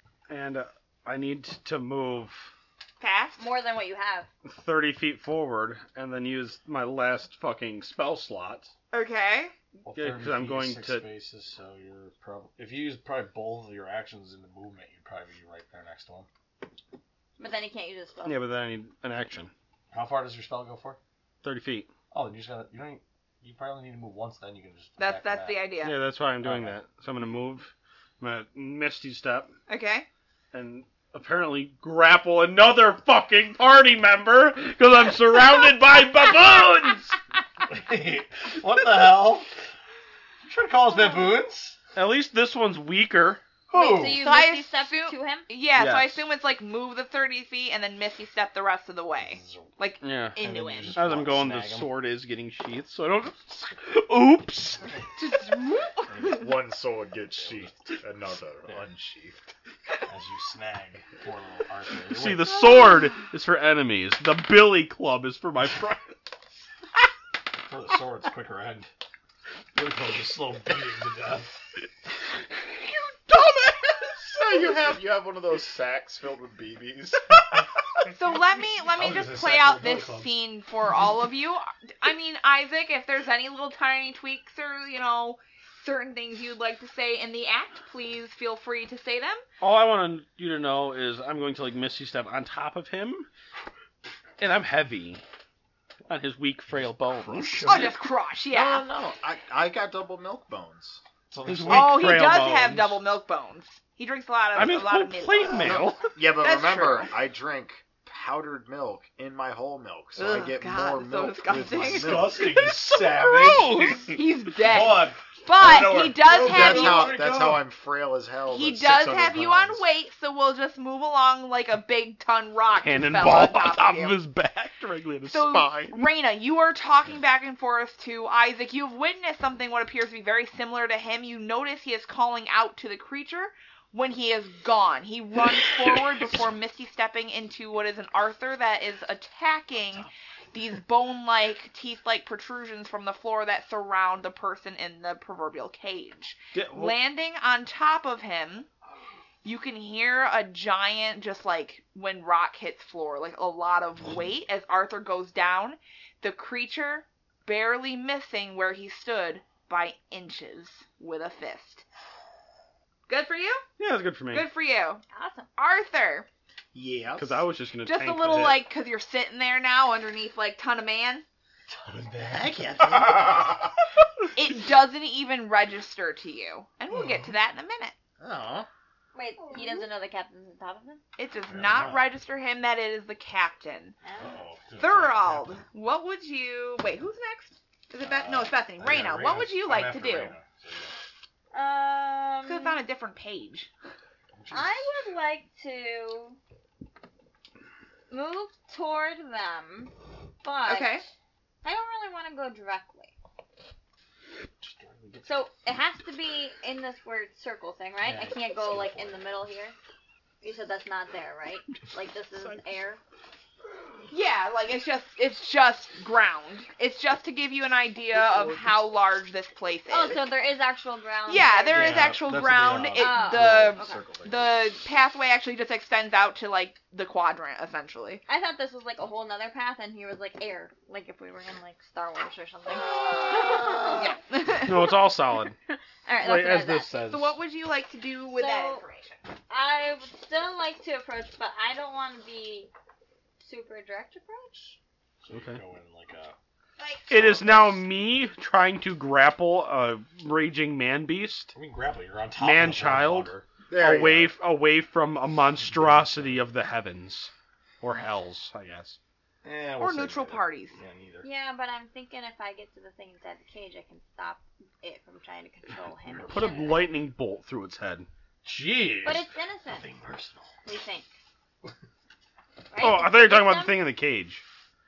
and uh, I need to move Fast. More than what you have. thirty feet forward, and then use my last fucking spell slot. Okay. Well, Yeah, 30 'cause I'm feet is going six to- Spaces, so you're probably if you use probably both of your actions in the movement, you'd probably be right there next to him. But then he can't use his spell. Yeah, but then I need an action. How far does your spell go for? Thirty feet. Oh, then you just gotta you don't need- you probably need to move once. Then you can just That's attack that's from the that. idea. Yeah, that's why I'm doing Okay. that. So I'm gonna move. I'm gonna misty step Okay. and apparently grapple another fucking party member because I'm surrounded by baboons. what the hell? You trying to call us baboons? At least this one's weaker. Wait, so you So I misty step assume- to him? Yeah, so I Yes. assume it's like move the thirty feet and then Missy step the rest of the way. Mm. Like Yeah. And into then you it. just As I'm walk, going, the snag 'em. sword is getting sheathed, so I don't. Oops. Just One sword gets sheathed, another unsheathed. As you snag poor little Arthur. See, the sword is for enemies. The billy club is for my friend. for the sword's quicker end. You're going to slow beating to death. So you have you have one of those sacks filled with BBs. So let me let me was just gonna play say, out Billy this Club. scene for all of you. I mean, Isaac, if there's any little tiny tweaks or you know certain things you'd like to say in the act, please feel free to say them. All I want you to know is I'm going to like misty step on top of him, and I'm heavy on his weak, frail bones. Oh, just crush, yeah. No, no, no. I, I got double milk bones. It's only His sweet. weak, Oh, he frail does have bones. double milk bones. He drinks a lot of I mean, a lot whole of Uh-huh. milk. plate meal. Yeah, but That's remember, true. I drink powdered milk in my whole milk, so I Ugh, get God, more it's so milk. with my disgusting. milk. Disgusting, you savage. Gross. He's dead. Hold on. I don't know But where he it does goes. have That's you. how Where'd it that's go? how I'm frail as hell. He but does 600 have you on pounds. weight, so we'll just move along like a big ton rock. that fell Cannonball on top of you. his back, directly in his So, spine. Raina, you are talking back and forth to Isaac. You have witnessed something what appears to be very similar to him. You notice he is calling out to the creature when he is gone. He runs forward before Misty stepping into what is an Arthur that is attacking these bone like, teeth like protrusions from the floor that surround the person in the proverbial cage. Get- well, Landing on top of him, you can hear a giant, just like when rock hits floor, like a lot of weight as Arthur goes down. The creature barely missing where he stood by inches with a fist. Good for you? yeah, that's good for me. Good for you. Awesome. Arthur, Yeah. Because I was just gonna just a tank the little hit. like, because you're sitting there now underneath like ton of man. I can't. think. It doesn't even register to you. And we'll get to that in a minute. oh. Wait, he doesn't know the captain's on top of him? It does Fair not enough. register him that it is the captain. Oh. Thurald, what would you? Wait, who's next? Is it Beth? No, it's Bethany. Uh, Raina, what would you like to do? Um, Because it's on a different page. I would like to move toward them, but Okay. I don't really want to go directly. So it has to be in this weird circle thing, right? I can't go like in the middle here. You said that's not there, right? Like this is air. Yeah, like it's just it's just ground. It's just to give you an idea of how large this place is. Oh, so there is actual ground. yeah, there is Yeah, actual that's what ground. they It, are. Um, the Oh, Okay. the pathway actually just extends out to like the quadrant essentially. I thought this was like a whole nother path, and here was like air, like if we were in like Star Wars or something. Yeah. No, it's all solid. All right, that's like what I as was at. this says. so what would you like to do with that So- information? I would still like to approach, but I don't want to be super direct approach. Okay. uh, Like It is now me trying to grapple a raging man beast I mean, grapple. You're on top. Man child. There you away go. f- away from a monstrosity of the heavens or hells, I guess. Yeah, or neutral parties. Yeah, neither. Yeah, but I'm thinking if I get to the thing inside the cage, I can stop it from trying to control him. Put a lightning bolt through its head. Jeez. But it's innocent, nothing personal. we think. Oh, Right? I thought you were talking It's about the them- thing in the cage.